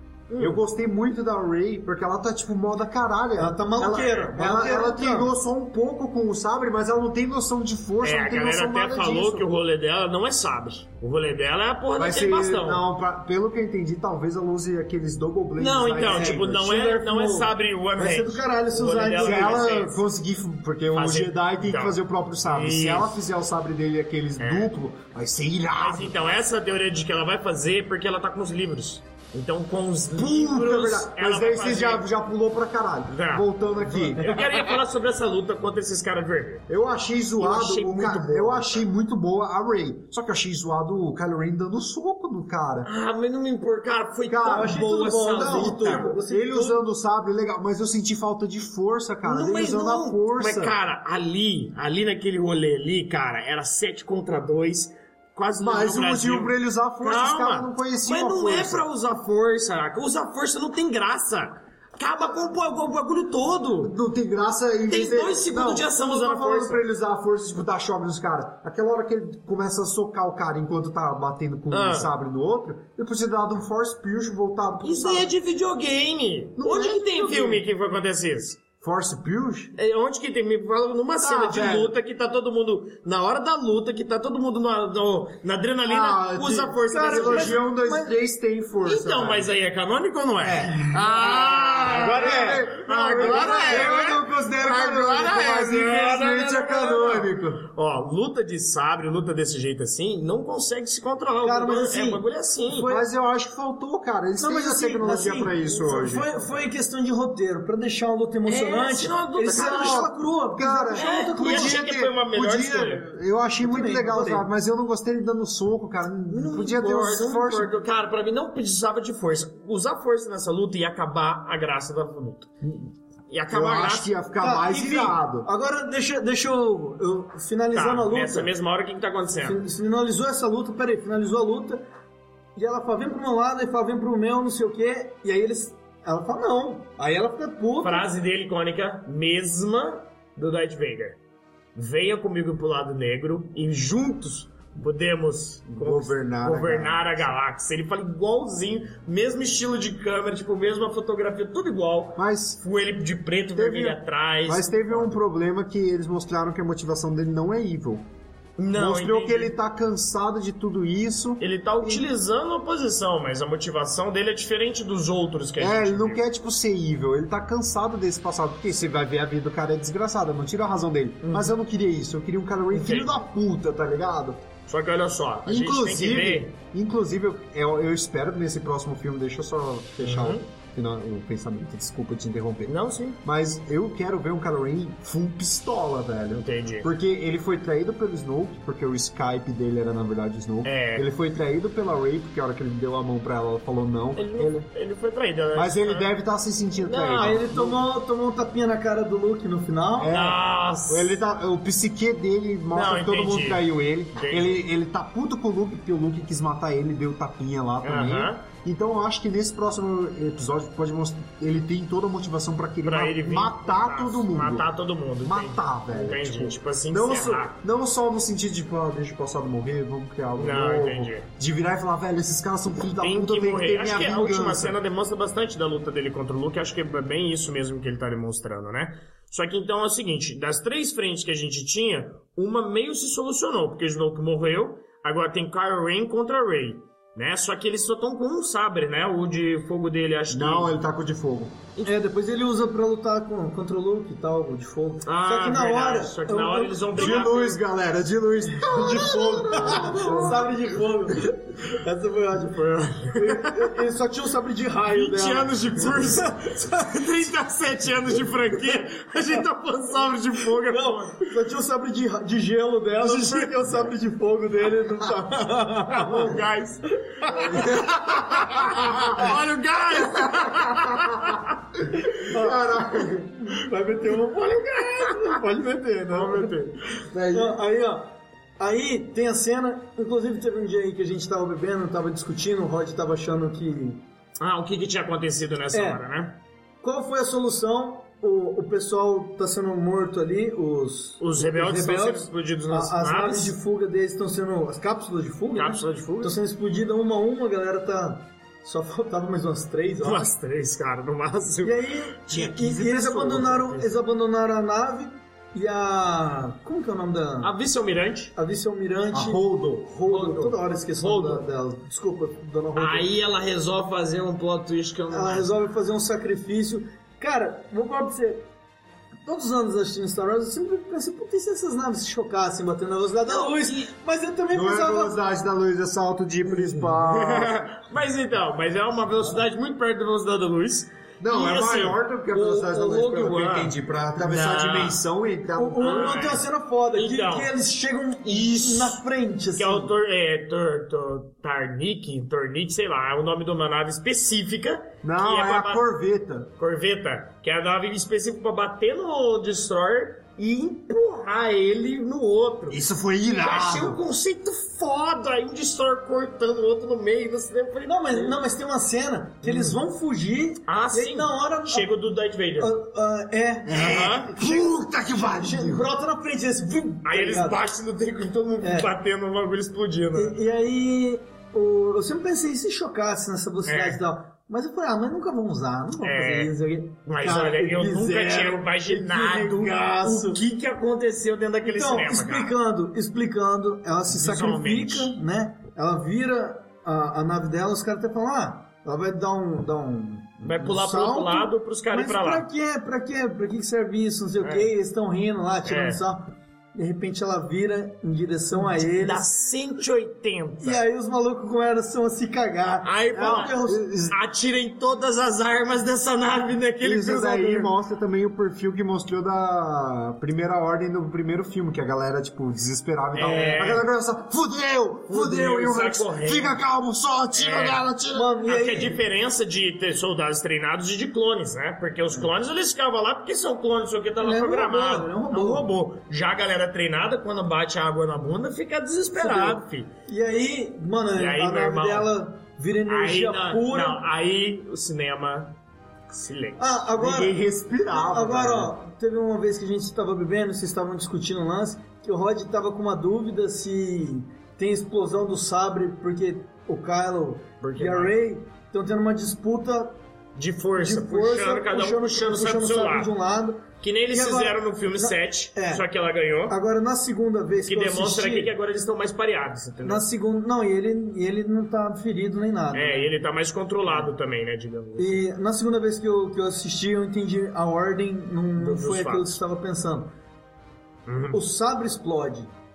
Hum. Eu gostei muito da Ray, porque ela tá tipo mó da caralho. Ela tá maluqueira, maluqueira, Ela, ela, tá. ela maluqueira. treinou só um pouco com o sabre, mas ela não tem noção de força, É, não a tem galera noção até nada falou disso. que o rolê dela não é sabre. O rolê dela é a porra Vai daquele ser, bastão. não, pra- pelo que eu entendi, talvez ela use aqueles double blades. Não, lá então, em tipo, cima. não é, não é sabre one Vai ser do hand. caralho se O usar olho Se dela em- ela Fazer- conseguir, porque o Fazer- Jedi tem Então. que fazer o próprio sabre. Se Isso. É. ela fizer o sabre dele aqueles duplo, vai ser irado. Mas então, essa teoria de que ela vai fazer porque ela tá com os livros. Então, com os Puta, é livros. verdade. ela Mas daí vai você já, fazer. É. já pulou pra caralho. Já. Voltando aqui. Eu queria falar sobre essa luta contra esses caras de vermelho. Eu achei zoado. Eu achei o muito cara, boa. eu achei muito boa a Ray. Só que eu achei zoado o Kylo Ren dando soco no cara. Ah, mas não me importa, cara. Foi Cara, eu tão achei boa tudo bom, essa não, luta. cara. Eu senti ele tudo. usando o sabre, legal, mas eu senti falta de força, cara. Não, ele mas usando não. a força. Mas, cara, ali, ali naquele rolê ali, cara, era 7 contra 2. Quase não Mas no o Brasil. motivo pra ele usar a força, os Calma. caras não conheciam Mas a não um força. é pra usar força, Araca. Usar força não tem graça. Acaba com o ba- com o bagulho todo. Não tem graça Tem em vez de- dois segundos Não, de ação eu tô usando a falando força. pra ele usar a força tipo, dar choque nos caras. Aquela hora que ele começa a socar o cara enquanto tá batendo com Ah. um sabre no outro, ele podia dar um force push voltado pro Isso sabre. aí é de videogame. Não Onde é que de tem filme videogame. que acontece isso? Force push? É, Onde que tem? Me fala numa cena de velho. luta que tá todo mundo. Na hora da luta, que tá todo mundo na, no- na adrenalina, usa a força Ah, Cara, é desse jeito. trilogia 1, 2, 3 tem força. Então, velho. mas aí é canônico ou não é? Ah! Agora é. Agora é! Eu não considero Agora canônico, é. mas Não, não, infelizmente não, é canônico. Ó, luta de sabre, luta desse jeito assim, não consegue se controlar. O Cara, bagulho- mas assim, é, o bagulho é assim. Mas eu acho que faltou, cara. Eles têm a tecnologia pra isso assim, foi, hoje. Foi, foi questão de roteiro, pra deixar uma luta É, emocionante. senão a luta eles acaba- fizeram deixar ela crua, porque Cara, eles deixaram a luta é, crua. podia- achei que foi uma melhor escolha. Eu achei muito também, legal, gostei. sabe? Mas eu não gostei ele dando soco, cara. Não podia importa, ter um não forte. importa. Cara, pra mim não precisava de força. Usar força nessa luta ia acabar a graça da luta. E Eu acaba a acho graça. que ia ficar Tá, mais enfim, irado. Agora deixa, deixa eu, eu Tá, finalizando a luta. nessa mesma hora, o que, que tá acontecendo? Fin- Finalizou essa luta, peraí, finalizou a luta. E ela fala, vem pro meu lado, ele fala, vem pro meu, não sei o quê. E aí eles. Ela fala, não. Aí ela fica puta. Frase dele icônica, mesma do Darth Vader. Venha comigo pro lado negro e juntos podemos Governar a governar a, galáxia. Ele fala igualzinho, mesmo estilo de câmera, tipo, mesma fotografia, tudo igual. Mas, Com ele de preto, Teve- vermelho atrás. mas teve um problema que eles mostraram que a motivação dele não é evil. Não, Mostrou entendi. que ele tá cansado de tudo isso. Ele tá utilizando a posição, mas a motivação dele é diferente dos outros que a É, gente ele não viu. quer, tipo, ser evil. Ele tá cansado desse passado. Porque você vai ver a vida do cara é desgraçada, não tira a razão dele. Mas eu não queria isso. Eu queria um cara Ray, Uhum. Entendi. filho da puta, tá ligado? Só que olha só, a gente tem que ver... Inclusive, inclusive eu, eu- eu espero que nesse próximo filme, deixa eu só fechar Uhum. o, final, o pensamento, desculpa te interromper. Não, sim. Mas eu quero ver um Kylo Ren full pistola, velho. Entendi. Porque ele foi traído pelo Snoke, porque o Skype dele era na verdade o Snoke. É. Ele foi traído pela Rey, porque a hora que ele deu a mão pra ela, ela falou não. Ele, não- Ele- ele foi traído, né? Mas ele Ah. deve estar se sentindo traído. Não, ele tomou, tomou um tapinha na cara do Luke no final. É. tá Nossa! Ele tá, o psique dele mostra Não, que todo entendi. mundo traiu ele. Entendi. ele. Ele tá puto com o Luke, porque o Luke quis matar ele, deu tapinha lá também. Aham. Então eu acho que nesse próximo episódio pode mostrar. Ele tem toda a motivação pra querer Pra ma- ele vir matar todo mundo. Matar todo mundo. Matar, entendi. velho. Entendi. Tipo, Tipo, assim, não, só, encerrar. não só no sentido de, ah, deixa o passado morrer, vamos criar algo Não, novo. entendi. De virar e falar, velho, esses caras são filhos da Tem Tá puta, que eu tenho que morrer. ter Acho minha que é a vingança. última cena demonstra bastante da luta dele contra o Luke. Acho que é bem isso mesmo que ele tá demonstrando, né? Só que então é o seguinte: das três frentes que a gente tinha, uma meio se solucionou, porque o Snoke morreu. Agora tem Kylo Ren contra Rey. Né? Só que eles só estão com um sabre, né? O de fogo dele, acho Não, que. ele tá com o de fogo. É, depois ele usa pra lutar com, contra o Luke e tal, de fogo. Ah, só que na verdade. hora. Só que na hora eles vão De brigar. luz, galera, de luz. De fogo. sabre de fogo. Essa foi ótima. Ele- Ele só tinha um sabre de raio 20 dela. anos de curso, 37 anos de franquia, a gente tá falando sabre de fogo. é Não, foda. só tinha o sabre de, ra- de gelo dela, porque o sabre de fogo dele não tá. Acabou o gás. Olha o gás! Vai meter um, uma, pode meter, não pode meter, não. Vamos meter. né? Ó, Ah, Aí, ó. Aí tem a cena, inclusive teve um dia aí que a gente tava bebendo, tava discutindo, o Rod tava achando que. Ah, o que que tinha acontecido nessa É. hora, né? Qual foi a solução? O, o pessoal tá sendo morto ali, os. Os rebeldes, Os estão sendo rebeldes, explodidos a- nas as naves naves. de fuga deles estão sendo. As cápsulas de fuga? né? Cápsula de fuga. Estão sendo explodidas uma a uma, a galera tá. Só faltava mais umas três, ó. Umas três, cara, E no máximo. aí, Tinha e- 15 e eles pessoas, abandonaram, né? eles abandonaram a nave e a. Como que é o nome da. A vice-almirante, A vice-almirante. A Holdo. Holdo. Holdo. Toda hora eu esqueço o Holdo. nome da- dela. Desculpa, dona Holdo. aí ela resolve fazer um plot twist que eu não... Ela resolve fazer um sacrifício. Cara, vou falar pra você. Todos os anos assistindo Star Wars, eu sempre pensei, puta, e se essas naves se chocassem batendo na velocidade da Não, luz? e- Mas eu também Não é a pensava. velocidade da luz, é salto de ir pro espaço. mas então, mas é uma velocidade muito perto da velocidade da luz. Não, E, é assim, maior do que a o- velocidade da o luz, pelo que Rogue eu One- entendi, pra atravessar Não. a dimensão e tá- entrar O o no... Holdo tem uma cena foda, que- Então. que, eles chegam Isso. na frente, assim. Que é o Tor, é, Tor, Tor, Tarnik, Tornik, sei lá, é o nome de uma nave específica. Não, que é, pra a ba- corveta. Corveta, que é a nave específica pra bater no Destroyer e empurrar ele no outro. Isso foi Eu achei um irado. conceito foda, aí um Destroyer cortando o outro no meio, no cinema, eu falei, Não, mas, não, mas tem uma cena que eles vão fugir. Ah, e Hum. sim. Aí, na hora. Chega o do Darth Vader. Ah, ah, é. Aham. né? Puta que Che- pariu! Brota na frente tá desse. Aí eles batem no trinco e todo mundo É. batendo, o bagulho explodindo. né? E, e aí, o- eu sempre pensei, e se chocasse nessa velocidade É. e tal? Mas eu falei, ah, mas nunca vão usar, não vão É. fazer isso aqui. Mas olha, eu nunca tinha imaginado o que, que aconteceu dentro daquele Então, cinema, cara. explicando, explicando, ela se Visualmente. sacrifica, né? Ela vira a, a nave dela, os caras até falam, ah, ela vai dar um. Dar um Vai um pular pro outro salto, lado pros caras Mas ir pra lá. pra quê? Pra quê? Pra que que serve isso? Não sei É. o quê? Eles estão rindo lá, tirando É. um sal. de repente ela vira em direção a eles. Dá 180. E aí os malucos começam a se cagar. Aí fala, É um terror- atirem todas as armas dessa nave naquele Isso daí cruzador. mostra também o perfil que mostrou da primeira ordem do primeiro filme, que a galera, tipo, desesperava e tal. É. A galera começa, fudeu, fudeu, Fudeu, e o sai Rex, correndo. fica calmo, só, tira É. dela, tira. Mano, e Acho que a aí? diferença de ter soldados treinados e de clones, né? Porque os clones eles ficavam lá porque são clones, isso aqui tava Ele é um robô, programado. ele É é um robô. robô. Já a galera treinada, quando bate a água na bunda, fica desesperado, filho. E aí, mano, E aí, a meu nave irmão? dela vira Aí, energia na- pura. não, aí o cinema. Silêncio. Ah, agora. Ninguém respirava. Agora, cara. né? ó, teve uma vez que a gente estava bebendo, vocês estavam discutindo o lance, que o Rod tava com uma dúvida se tem explosão do sabre, porque o Kylo Porque e a não. Rey estão tendo uma disputa De de força, força, puxando, cada um puxando, o sabe do puxando o seu sabre de lado. um lado. Que nem eles E agora- fizeram no filme 7, É. só que ela ganhou. Agora, na segunda vez que, Que eu demonstra assisti, aqui que é agora eles estão mais pareados, entendeu? na segunda, não, e ele, e ele não tá ferido nem nada. É, e ele tá mais controlado também, né, digamos. E na segunda vez que eu, que eu assisti, eu entendi a ordem, não, não Dos foi aquilo fatos. que você estava pensando. Uhum. O sabre explode.